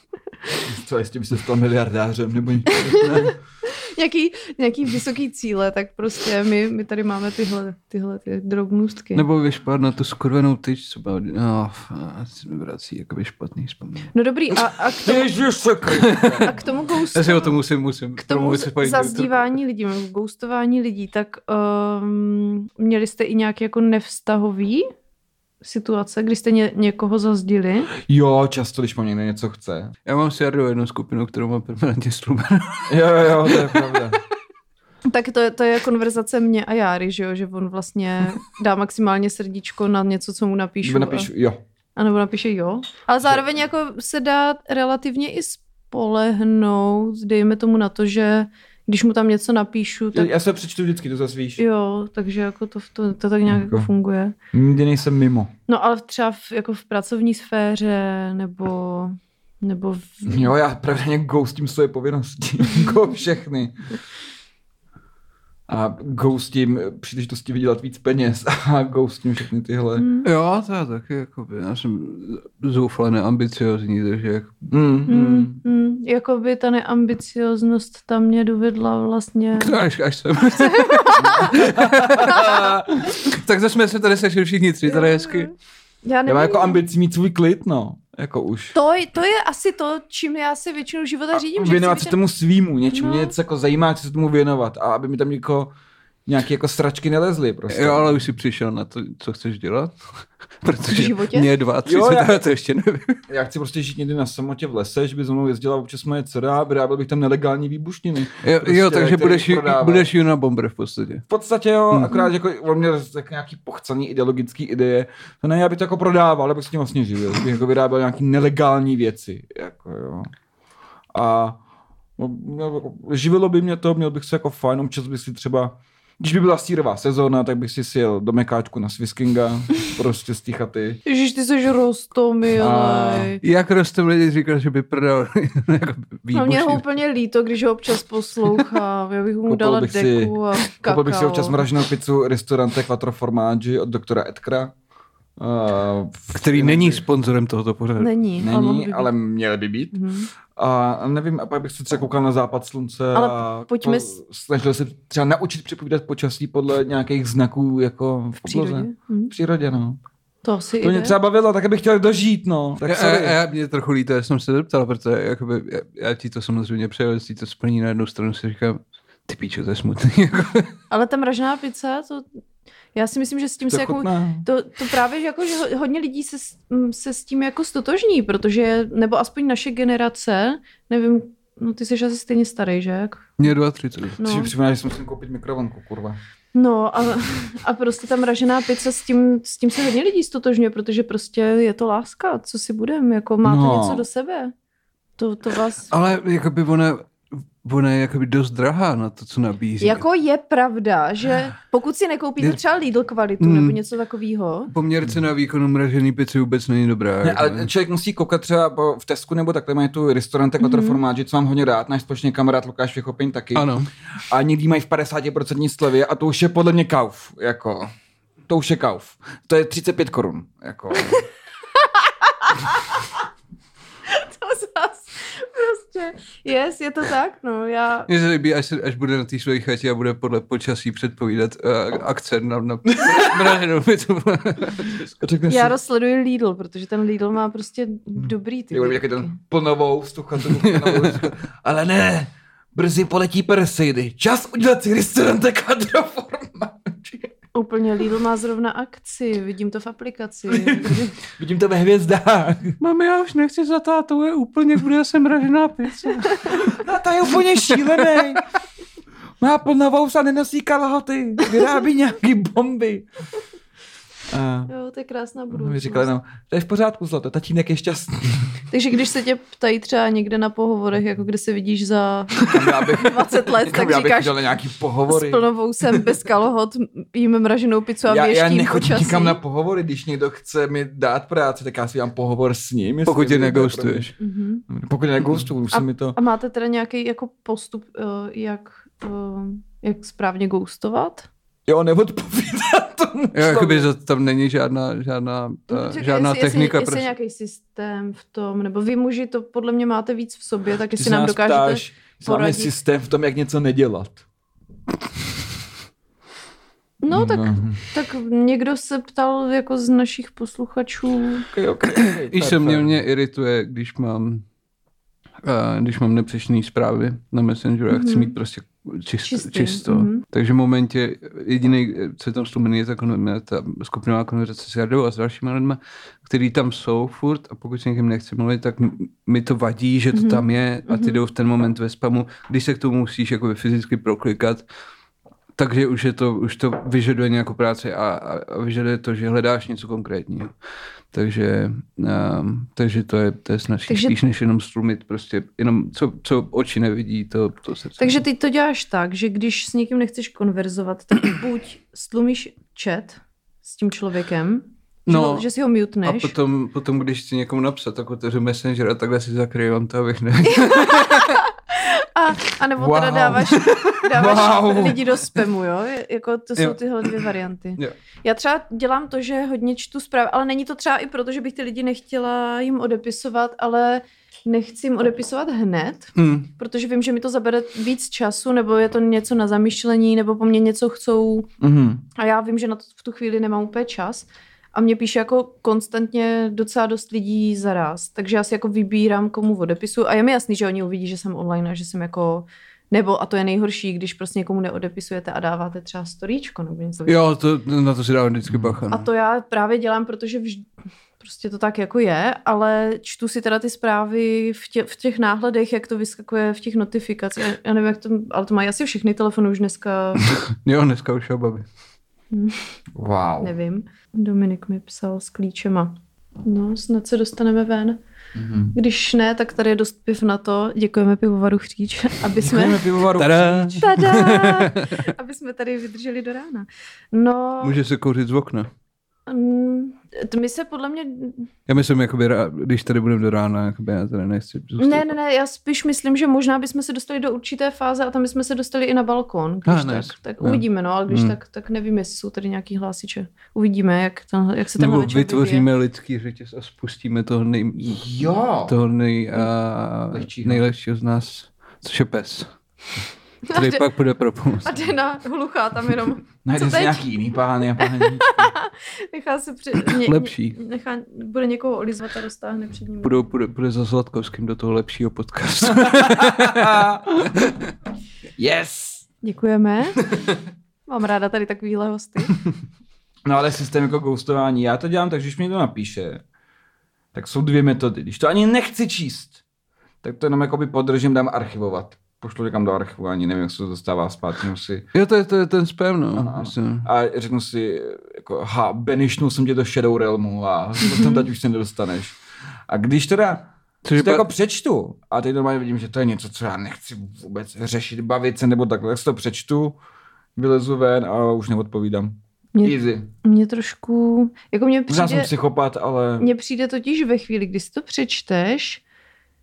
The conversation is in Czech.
Co, jestli by se stal miliardářem nebo něco. Nějaký, nějaký vysoký cíle, tak prostě my, my tady máme tyhle, tyhle ty drobnůstky. Nebo vyšpat na tu skurvenou tyč, co byla... No, a se mi vrací jakoby špatný vzpomínek. No dobrý, a, a, k, tomu, Ježiši, a k tomu ghostu. Já si o to musím, musím. k tomu musím paní zazdívání lidí, nebo ghostování lidí, tak um, měli jste i nějaké jako nevztahový situace, kdy jste ně, někoho zazdili? Jo, často, když po někde něco chce. doktorku. Já mám s Jardou jednu skupinu, kterou mám permanentně slubenou. Jo, jo, jo, to je pravda. Tak to je, to je konverzace mě a Járy, že jo? Že on vlastně dá maximálně srdíčko na něco, co mu napíšu. Nebo napíšu, jo. A, a nebo napíše jo. Ale zároveň jako se dá relativně i spolehnout, dejme tomu na to, že když mu tam něco napíšu, tak Já se přečtu vždycky, to zase víš. jo, takže jako to, to, to tak nějak jako Jako- funguje. Nikdy nejsem mimo. No ale třeba v, jako v pracovní sféře, nebo, nebo v... Mm-hmm. Jo, já pravidelně ghostím svoje povinnosti. Go všechny. A ghostím příležitosti vydělat víc peněz. A ghostím všechny tyhle. Mm-hmm. Mm. Jo, to já taky, jakoby, já jsem zoufale neambiciozní, takže jak... Mm. Mm, mm, jakoby ta neambicioznost tam mě dovedla vlastně... Jako No, Až, až jsem. Mm-hmm. tak zase jsme se tady sešli všichni tři, tady je hezky. no. Já Já nevím. mám jako ambici mít svůj klid, no. Jako už. to, je- to je asi to, čím já se většinu života řídím. že věnovat chci se být- tomu svýmu, něčemu, No. no. něco jako zajímá, co se tomu věnovat a aby mi tam něko, nějaký jako sračky nelezly prostě. Jo, ale už jsi přišel na to, co chceš dělat. Protože V životě? mě je 32, Jo, já- já... to ještě nevím. Já chci prostě žít někdy na samotě v lese, že by za mnou jezdila občas moje dcera a vyráběl bych tam nelegální výbušniny. Jo, Prostě, jo takže který budeš, prodává. budeš Juna Bomber v podstatě. V podstatě jo, Mhm. hmm. akorát že jako on měl tak nějaký pochcaný ideologický ideje. To ne, já bych to jako prodával, ale bych s tím vlastně živil. Bych jako vyráběl nějaký nelegální věci. Jako jo. A no, měl, jako- živilo by mě to, měl bych se jako fajn, občas bych si třeba když by byla sírová sezóna, tak bych si sjel do Mekáčku na Swiskinga, prostě z té chaty. Ježiš, ty jsi rostomilej. Jak roste lidi říkal, že by prodal jako No mě ho výbušiny. úplně líto, když ho občas poslouchám. Já bych mu Koupil dala bych si- deku a kakao. Koupil bych si občas mraženou pizzu restaurante Quattro Formaggi od doktora Edkra. Uh, Který není sponzorem tohoto pořadu. Není, ale mohl by Není, být. ale měl by být. Mhm. A nevím, a pak bych se třeba koukal na západ slunce Ale a pojďme po, s- snažil se třeba naučit připovídat počasí podle nějakých znaků jako v, V přírodě. podloze. Mhm. V přírodě, no. To asi To mě jde. třeba bavilo, tak bych chtěl dožít, no. Tak já, sorry. já, mě trochu líto, já jsem se zeptal, protože jakoby, já, já ti to samozřejmě přeju, jestli ti to splní na jednu stranu, si říkám, ty píčo, to je smutný. jako. Ale ta mražená pizza, to... Já si myslím, že s tím To se jako... chutná. To, to právě, že, jako, že ho- hodně lidí se, s- m, se s tím jako stotožní, protože, nebo aspoň naše generace, nevím, no ty jsi asi stejně starý, že? Jak- mě 32. No. No, Si připomíná, že si musím koupit mikrovlnku, kurva. no a, a prostě ta mražená pizza, s tím, s tím se hodně lidí stotožňuje, protože prostě je to láska, co si budem, jako má to No. něco do sebe. To, to vás... Ale jakoby ona, ona je jakoby dost drahá na to, co nabízí. Jako je pravda, že pokud si nekoupíte Je- třeba Lidl kvalitu Mm. nebo něco takového, Poměrce na výkonu mražený pici vůbec není dobrá. Ne, jako. ale člověk musí koukat třeba po- v Tesku nebo takhle mají tu restaurant jako Mhm. mm-hmm. formáči, co mám hodně rád, náš společný kamarád Lukáš Vychopin taky. Ano. A někdy mají v 50% slevě a to už je podle mě kauf, jako. To už je kauf. To je 35 korun, jako. to zas prostě, yes, je to tak, no, já... Mně se líbí, až, se, až bude na té své chatě a bude podle počasí předpovídat uh, akce na, na mraženou pizzu. Řekne Já rozsleduji Lidl, protože ten Lidl má prostě Hmm. dobrý ty Já budu výrobky. jaký ten plnovou stuchatou. Ale ne, brzy poletí Perseidy. Čas udělat si restaurant kadroformáči. Úplně Lidl má zrovna akci, vidím to v aplikaci. Vidím to ve hvězdách. Mami, já už nechci za tátou, je úplně, bude se mražená pizza. No to je úplně šílený. Má plnovou a nenosí kalhoty. Vyrábí nějaký bomby. A jo, to je krásná on No, mi budoucnost. říkal jenom, to je v pořádku zlato, tatínek je šťastný. Takže když se tě ptají třeba někde na pohovorech, jako kde se vidíš za Já bych, 20 let, tak já bych říkáš, udělal nějaký s pohovory. plnovou jsem bez kalhot, jím mraženou pizzu a Já, já věštím nechodím počasí. nikam na pohovory, když někdo chce mi dát práci, tak já si dám pohovor s ním. jestli Pokud tě to je neghostuješ. Mhm. dobré. Pokud negoustuju, už se mi to... A máte teda nějaký jako postup, eh, jak, eh, jak správně ghostovat? Jo, neodpovídá tomu Jo, jakoby člověku. za- tam není žádná, žádná, ta, Čekaj, žádná No, jestli, technika. Jestli, jestli prostě. nějaký systém v tom, nebo vy muži to podle mě máte víc v sobě, tak Ty jestli se nám nás dokážete... ptáš, jestli máme poradit. systém v tom, jak něco nedělat. No tak, No. tak někdo se ptal jako z našich posluchačů. Okay, okay, okay, Víš, co mě, mě irituje, když mám eh, když mám nepřečný zprávy na Messengeru a chci Mhm. mít prostě čist, Čistý, čisto. mhm. Takže v momentě, jediný, co je tam stlumený, je ta, kon- ta skupinová konverzace s Jardou a s dalšími lidmi, který tam jsou furt a pokud s někým nechci mluvit, tak m- mi to vadí, že to Mhm. tam je a ty Mhm. jdou v ten moment ve spamu, když se k tomu musíš jakoby fyzicky proklikat, takže už, je to, už to vyžaduje nějakou práci a, a a vyžaduje to, že hledáš něco konkrétního. Takže, um, takže to je, to je snažší Takže- takže... spíš než jenom strumit prostě, jenom co, co oči nevidí, to, to srdce. Takže ty to děláš tak, že když s někým nechceš konverzovat, tak buď stlumíš chat s tím člověkem, no, no, že, že si ho a muteneš. potom, potom, když chci někomu napsat, tak otevřu Messenger a takhle si zakrývám to, abych ne... A, a nebo wow. teda Wow. dáváš, dáváš wow. Wow. lidi do spamu, jo? Je- Jako to jsou Jo. tyhle dvě varianty. Jo. Já třeba dělám to, že hodně čtu zprávy, ale není to třeba i proto, že bych ty lidi nechtěla jim odepisovat, ale nechci jim odepisovat hned, hmm. protože vím, že mi to zabere víc času, nebo je to něco na zamyšlení, nebo po mně něco chcou Mm-hmm. mhm. a já vím, že na to v tu chvíli nemám úplně čas. A mě píše jako konstantně docela dost lidí zaraz, takže já si jako vybírám, komu odepisu. A je mi jasný, že oni uvidí, že jsem online a že jsem jako... Nebo, a to je nejhorší, když prostě někomu neodepisujete a dáváte třeba storíčko nebo něco. Jo, to, na to si dávám vždycky bacha. A no. to já právě dělám, protože vždy, prostě to tak jako je, ale čtu si teda ty zprávy v, tě, v těch náhledech, jak to vyskakuje v těch notifikacích. Já- Já nevím, jak to, ale to mají asi všechny telefony už dneska Jo, dneska už jo, babi. Wow. Nevím. Dominik mi psal s klíčema. No, snad se dostaneme ven. Mhm. Když ne, tak tady je dost piv na to. Děkujeme pivovaru Chříč, aby jsme... Děkujeme pivovaru. Tada! Tada! Aby jsme tady vydrželi do rána. No, Může se kouřit z okna. Mm, t- My se podle mě... Já myslím, jakoby, rá- když tady budeme do rána, jakoby já tady nechci zůstat. Ne, ne, ne, já spíš myslím, že možná bychom se dostali do určité fáze a tam bychom se dostali i na balkon, když Ah, tak. nice. Tak Jo. uvidíme, no, ale když Hmm. tak, tak nevím, jestli jsou tady nějaký hlásiče. Uvidíme, jak, ten, jak se tenhle Nebo večer vyvíje. vytvoříme lidský řetěz a spustíme toho nej, Jo. toho nej, a, Lehčího. nejlepšího z nás, což je pes. A Který jde- pak bude pro pomoc. A jde na hluchá tam jenom. Najde Co se teď? No, nějaký jiný pány a pány. Nechá se před... Ně, Lepší. Ně, nechá, bude někoho olizvat a roztáhne před ním. Budou, bude, bude za Zlatkovským do toho lepšího podcastu. Yes! Děkujeme. Mám ráda tady takovýhle hosty. No ale systém jako ghostování, já to dělám tak, že když mi to napíše, tak jsou dvě metody. Když to ani nechci číst, tak to jenom jakoby podržím, dám archivovat. Pošlu někam do archivu, ani nevím, jak se to dostává zpátky. jenom si jo, to je, to je ten spam, no. Ano. myslím. a řeknu si, jako, ha, benišnul jsem tě do Shadow Realmu a tam teď už se nedostaneš. A když teda Což Což to je jako pa- přečtu a teď normálně vidím, že to je něco, co já nechci vůbec řešit, bavit se nebo takhle, tak si to přečtu, vylezu ven a už neodpovídám. Mě- Easy. Mě trošku, jako mě Možná jsem přijde, psychopat, ale... mně přijde totiž ve chvíli, kdy si to přečteš,